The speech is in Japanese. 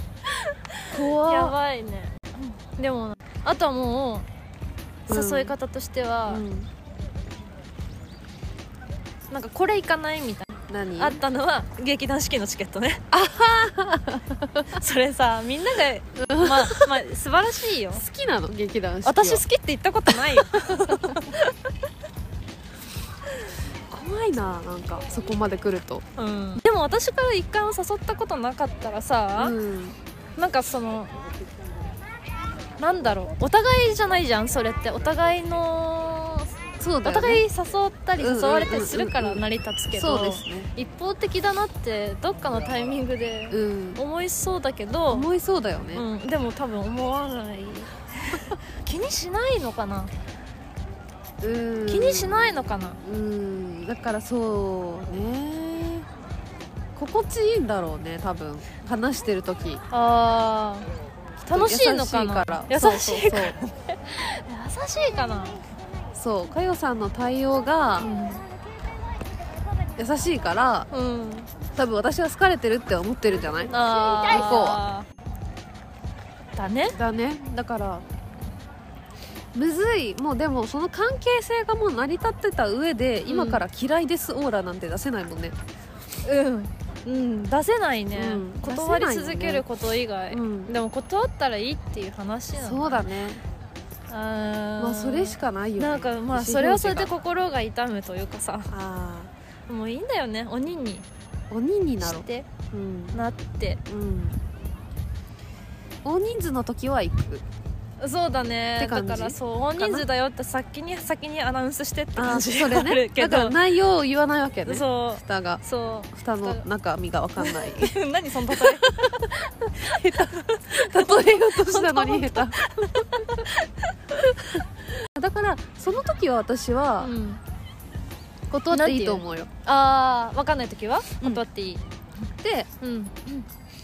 怖ばいねでもあとはもううん誘い方としていは、うんなんかこれ行かないみたい何なあったのは劇団四季のチケットねそれさみんながまあまあ素晴らしいよ好きなの劇団四季は私好きって言ったことないよ怖いななんかそこまで来るとうんでも私から一回も誘ったことなかったらさ、うんなんかそのなんだろうお互いじゃないじゃんそれってお互いのそうだおよ互いね誘ったり誘われたりするかうんらうんうん成り立つけどそうですね一方的だなってどっかのタイミングでうん思いそうだけど、思いそうだよねうんでも多分思わ ない気にしないのかなうん気にしないのかな、うんだからそうね心地いいんだろうね多分話してる時あー楽しいのかな優優しいからしそうそいかう優しいかな、そうそうかよさんの対応が優しいからうん多分私は好かれてるって思ってるんじゃないああだねだねだからむずいもうでもその関係性がもう成り立ってた上でん今から嫌いですオーラなんて出せないもんねうんうん出せないね、うん断出りせないよね続けること以外、うんでも断ったらいいっていう話なのそうだねあまあそれしかかないよねなんかまあそれはそれで心が痛むというかさあもういいんだよね鬼にあ鬼になしろうてうんなってうん大人数の時は行くそうだねって感じだからそう大人数だよって先に先にアナウンスしてってあ感あじそれ あねるけだからど内容を言わないわけねそ蓋がうそ蓋の中身が分かんない う何その例例えようとしたのに下手 だからその時は私え、はん、断っていいと思うよああ分かんない時はうん断っていいでうん